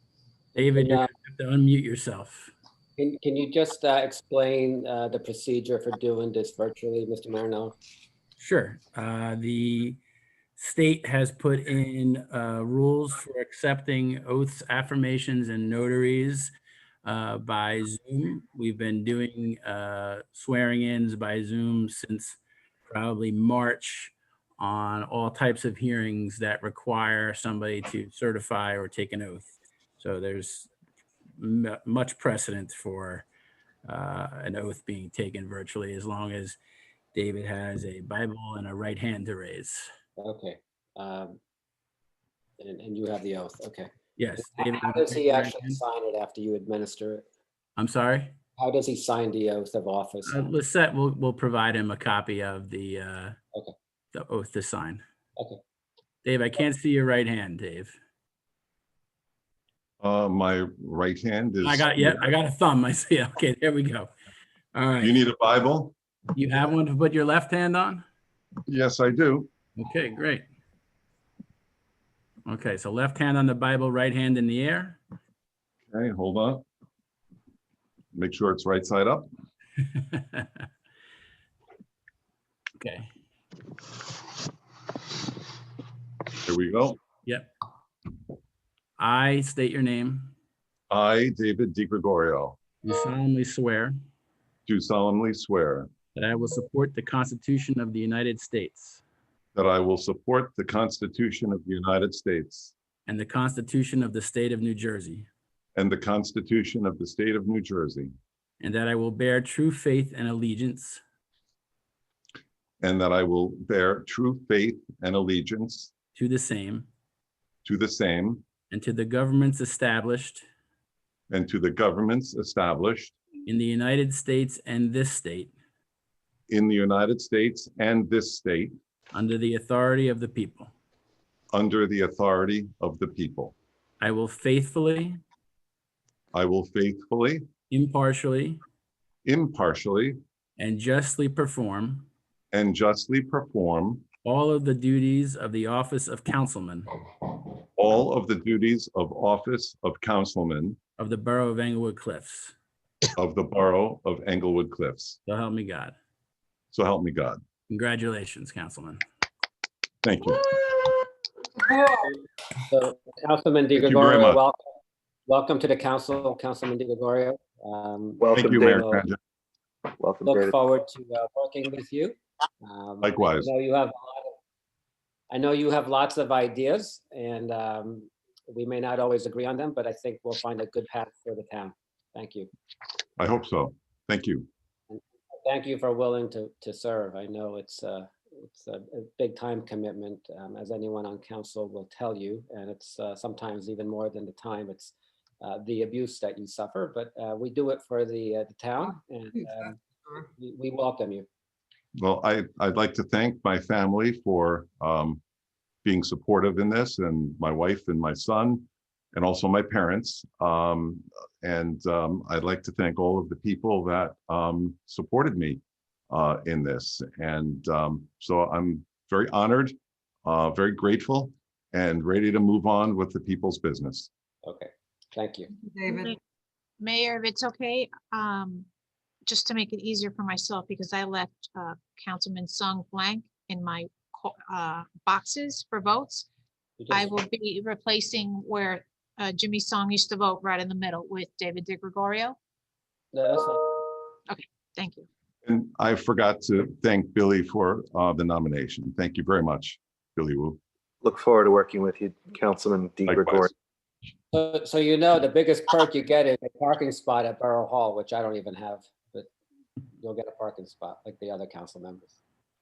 David, you Yeah. have to unmute yourself. Um, Can, can you just uh, explain uh, the procedure for doing this virtually, Mr. Marinello? Sure. Uh, The state has put in uh, rules for accepting oaths, affirmations, and notaries uh, by Zoom. We've been doing uh, swearing-ins by Zoom since probably March on all types of hearings that require somebody to certify or take an oath. So there's mu- much precedent for uh, an oath being taken virtually, as long as David has a Bible and a right hand to raise. Okay. um, And, and you have the oath, okay. Yes. David, How you wanna does take he the right actually hand? sign it after you administer it? I'm sorry. How does he sign the oath of office? Uh, Lisette will, will provide him a copy of the, uh, Okay. the oath to sign. Okay. Dave, I can't see your right hand, Dave. Uh, my right hand is. I got, yeah, I got a thumb. I see. it. Okay, there we go. All You right. need a Bible? You have one to put your left hand on? Yes, I do. Okay, great. Okay, so left hand on the Bible, right hand in the air. Okay, hold on. Make sure it's right side up. Okay, Here we go. I state your name. I, David DiGregorio, Do solemnly swear do solemnly swear that I will support the Constitution of the United States that I will support the Constitution of the United States and the Constitution of the State of New Jersey, and the Constitution of the State of New Jersey, and that I will bear true faith and allegiance and that I will bear true faith and allegiance to the same to the same and to the governments established and to the governments established in the United States and this state in the United States and this state under the authority of the people. under the authority of the people. I will faithfully, I will faithfully, impartially, impartially, and justly perform and justly perform all of the duties of the office of councilman all of the duties of office of councilman of the Borough of Englewood Cliffs. of the Borough of Englewood Cliffs. So help me God. So help me God. Congratulations, Councilman. Thank you. So Councilman Di Thank you very much. Gregorio, welcome. Welcome to the council, Councilman Di Gregorio. Um, Thank Welcome, you, Mayor David. Dave. Krajicek. Welcome, Look David. forward to uh, working with you. Um, Likewise. I know you have, a lot of- I know you have lots of ideas and um, we may not always agree on them, but I think we'll find a good path for the town. Thank you. I hope so. Thank you. Thank you for willing to, to serve. I know it's a, it's a a big time commitment, um, as anyone on council will tell you. And it's uh, sometimes even more than the time, it's uh, the abuse that you suffer, but uh, we do it for the, uh, the town and um, we- we welcome you. Well, I, I'd like to thank my family for um, being supportive in this and my wife and my son and also my parents. Um, And um, I'd like to thank all of the people that um, supported me uh, in this. And um, so I'm very honored, uh, very grateful, and ready to move on with the people's business. Okay, thank you. David, Ma- Mayor, if it's okay, um, just to make it easier for myself, because I left, uh, Councilman Sung blank in my, co- uh, boxes for votes. You I just- will be replacing where, uh, Jimmy Song used to vote right in the middle with David De Gregorio. No, that's fine. Thank you. And I forgot to thank Billy for uh, the nomination. Thank you very much, Billy Wu. Look forward to working with you, Councilman Di Likewise. Gregorio. So, so you know, the biggest perk you get is a parking spot at Borough Hall, which I don't even have, but you'll get a parking spot like the other council members.